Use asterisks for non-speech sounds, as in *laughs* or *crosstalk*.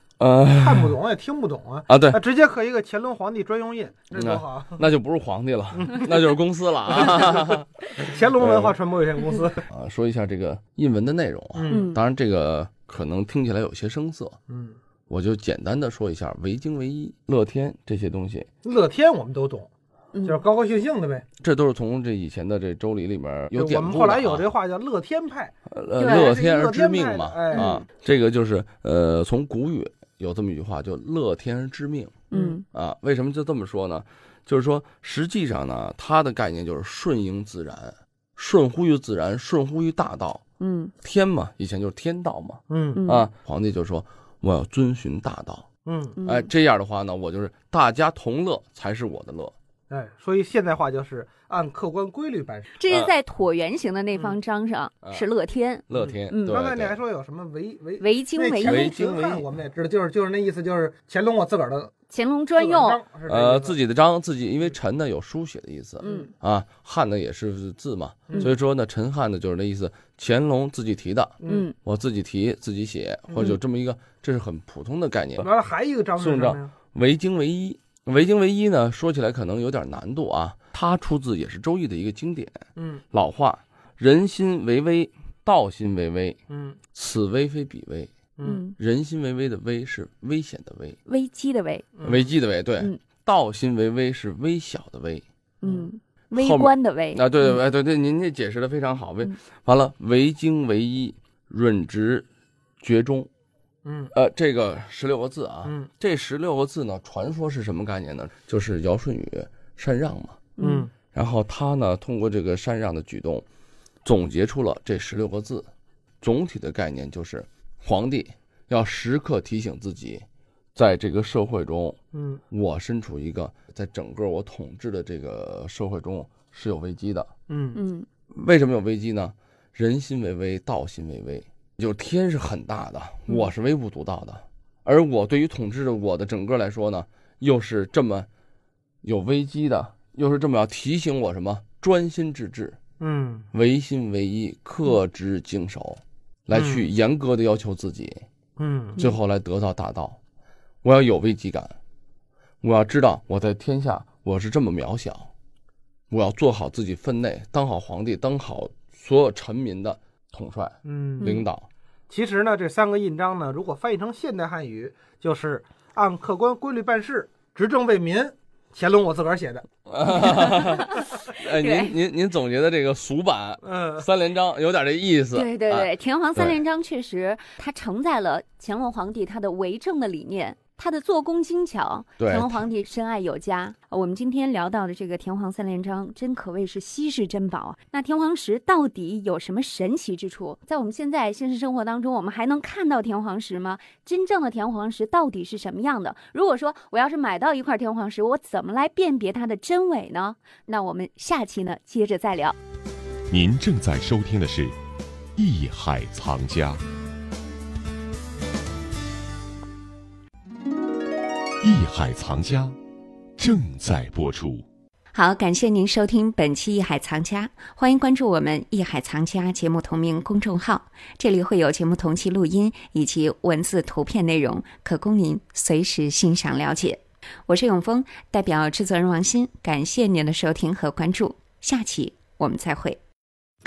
呃看不懂也听不懂啊。啊，对嗯那，直接刻一个乾隆皇帝专用印，这多好 *laughs* 啊！那就不是皇帝了， *laughs* 那就是公司了 *laughs* 啊。乾隆文化传播有限公司。啊，说一下这个印文的内容啊，嗯嗯当然这个可能听起来有些生涩，嗯，我就简单的说一下维京唯一、乐天这些东西，嗯乐天我们都懂，嗯就是高高兴兴的呗。这都是从这以前的这周礼里面有典我们故的啊。后来有这话叫乐天派。呃对乐天而乐知天命派嘛的哎啊，这个就是呃从古语有这么一句话，就乐天而知命。嗯啊，为什么就这么说呢？就是说，实际上呢，它的概念就是顺应自然，顺乎于自然，顺乎于大道。嗯天嘛，以前就是天道嘛。嗯嗯啊，皇帝就说我要遵循大道。嗯，嗯哎，这样的话呢，我就是大家同乐才是我的乐。哎，所以现代化就是按客观规律办事。这啊是在椭圆形的那方章上嗯是乐天，乐天，嗯对刚才你还对说有什么维维维经那维乾为隆精秦为汉一我们也知道，就是就是那意思，就是乾隆我自个儿的乾隆专用，，呃，自己己的章，自己因为臣呢有书写的意思嗯啊，汉呢也是字嘛，嗯所以说呢，陈汉呢就是那意思，乾隆自己提的，嗯我自己提自己写，嗯或者有这么一个，这是很普通的概念。完了还一个章是什么呀？维京唯一，维京唯一呢，说起来可能有点难度啊。它出自也是《周易》的一个经典，嗯老话“人心为微，道心为微，嗯此微非彼微”。嗯，人心为微的微是危险的危，危机的危，嗯危机的危。对，嗯道心为微是微小的微。嗯，微面观的微啊，对嗯对哎对对，您这解释的非常好。微、嗯完了，维京唯一，润直绝中。嗯呃，这个十六个字啊，嗯这十六个字呢，传说是什么概念呢？就是尧舜禹禅让嘛。嗯然后他呢，通过这个禅让的举动，总结出了这十六个字，总体的概念就是：皇帝要时刻提醒自己，在这个社会中，嗯我身处一个在整个我统治的这个社会中是有危机的。嗯嗯为什么有危机呢？人心为微，道心为微，就是天是很大的，嗯我是微不足道的，而我对于统治的我的整个来说呢，又是这么有危机的，又是这么要提醒我什么专心致志、嗯唯心唯一、克之精守，来去严格的要求自己，嗯最后来得到大道。我要有危机感，我要知道我在天下我是这么渺小，我要做好自己分内，当好皇帝，当好所有臣民的统帅嗯。领导。其实呢，这三个印章呢，如果翻译成现代汉语，就是按客观规律办事，执政为民。乾隆我自个儿写的，哎，对您您您总结的这个俗版嗯三连章有点这意思。对对哎对，田黄三对连章确实，它承载了乾隆皇帝他的为政的理念，它的做工精巧，对乾隆皇帝深爱有加。呃我们今天聊到的这个田黄三连章，真可谓是稀世珍宝啊。那田黄石到底有什么神奇之处？在我们现在现实生活当中，我们还能看到田黄石吗？真正的田黄石到底是什么样的？如果说我要是买到一块田黄石，我怎么来辨别它的真伪呢？那我们下期呢，接着再聊。您正在收听的是《艺海藏家》。艺海藏家正在播出。好，感谢您收听本期《艺海藏家》，欢迎关注我们《艺海藏家》节目同名公众号，这里会有节目同期录音以及文字、图片内容，可供您随时欣赏了解。我是永峰，代表制作人王鑫，感谢您的收听和关注，下期我们再会。